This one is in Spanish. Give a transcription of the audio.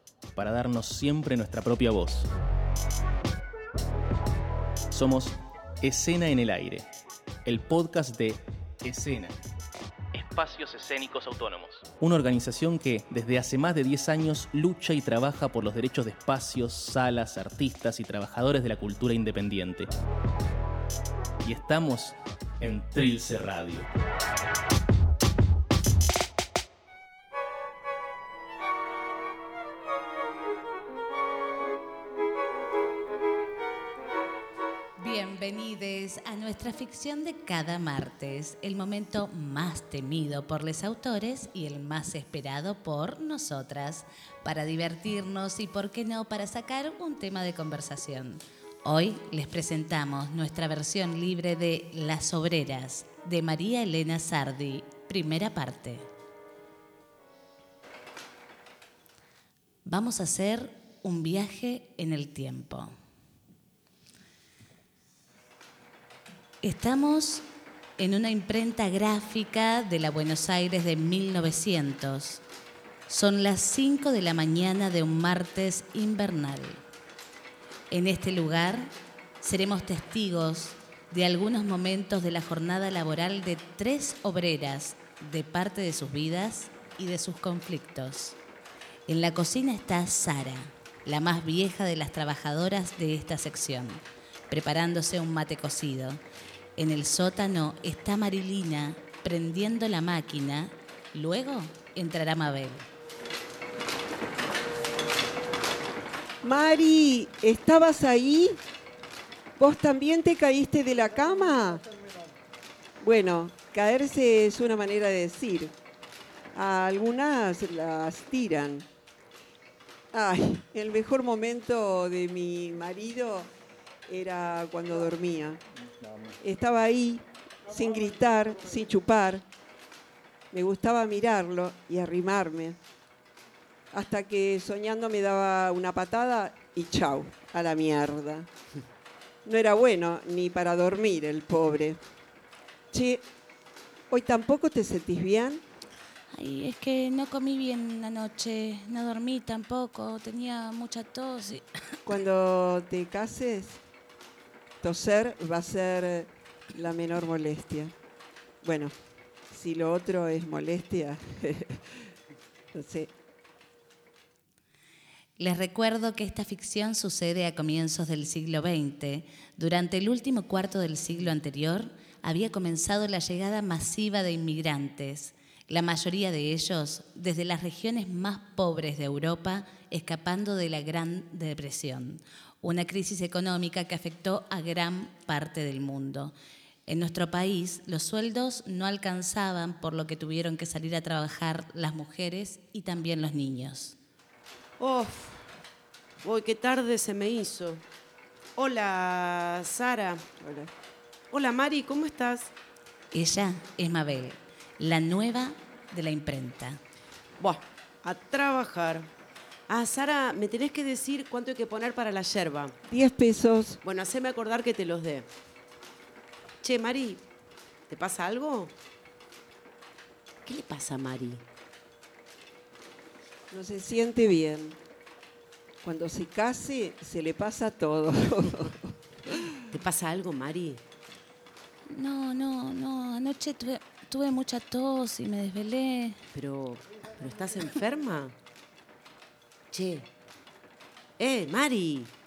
para darnos siempre nuestra propia voz. Somos Escena en el Aire, el podcast de Escena. Espacios Escénicos Autónomos. Una organización que desde hace más de 10 años lucha y trabaja por los derechos de espacios, salas, artistas y trabajadores de la cultura independiente. Y estamos en Trilce Radio. A nuestra ficción de cada martes, el momento más temido por los autores y el más esperado por nosotras, para divertirnos y, por qué no, para sacar un tema de conversación. Hoy les presentamos nuestra versión libre de Las Obreras, de María Elena Sardi, primera parte. Vamos a hacer un viaje en el tiempo. Estamos en una imprenta gráfica de la Buenos Aires de 1900. Son las 5 de la mañana de un martes invernal. En este lugar seremos testigos de algunos momentos de la jornada laboral de tres obreras, de parte de sus vidas y de sus conflictos. En la cocina está Sara, la más vieja de las trabajadoras de esta sección, preparándose un mate cocido en el sótano está Marilina prendiendo la máquina. Luego entrará Mabel. Mari, ¿estabas ahí? ¿Vos también te caíste de la cama? Bueno, caerse es una manera de decir. A algunas las tiran. Ay, el mejor momento de mi marido era cuando dormía. Estaba ahí, sin gritar, sin chupar. Me gustaba mirarlo y arrimarme. Hasta que soñando me daba una patada y chau, a la mierda. No era bueno ni para dormir el pobre. Che, ¿hoy tampoco te sentís bien? Ay, es que no comí bien anoche, no dormí tampoco, tenía mucha tos. Y... Cuando te cases, toser va a ser la menor molestia. Bueno, si lo otro es molestia, no sé. Les recuerdo que esta ficción sucede a comienzos del siglo XX. Durante el último cuarto del siglo anterior había comenzado la llegada masiva de inmigrantes, la mayoría de ellos desde las regiones más pobres de Europa, escapando de la Gran Depresión, una crisis económica que afectó a gran parte del mundo. En nuestro país los sueldos no alcanzaban por lo que tuvieron que salir a trabajar las mujeres y también los niños. ¡Uf! Uy, qué tarde se me hizo. Hola, Sara. Hola. Hola, Mari, ¿cómo estás? Ella es Mabel, la nueva de la imprenta. Buah, a trabajar. Ah, Sara, me tenés que decir cuánto hay que poner para la yerba. 10 pesos. Bueno, haceme acordar que te los dé. Che, Mari, ¿te pasa algo? ¿Qué le pasa a Mari? No se siente bien. Cuando se case, se le pasa todo. ¿Te pasa algo, Mari? No, no, no, anoche tuve, tuve mucha tos y me desvelé. Pero, ¿pero estás enferma? Che. Eh, Mari.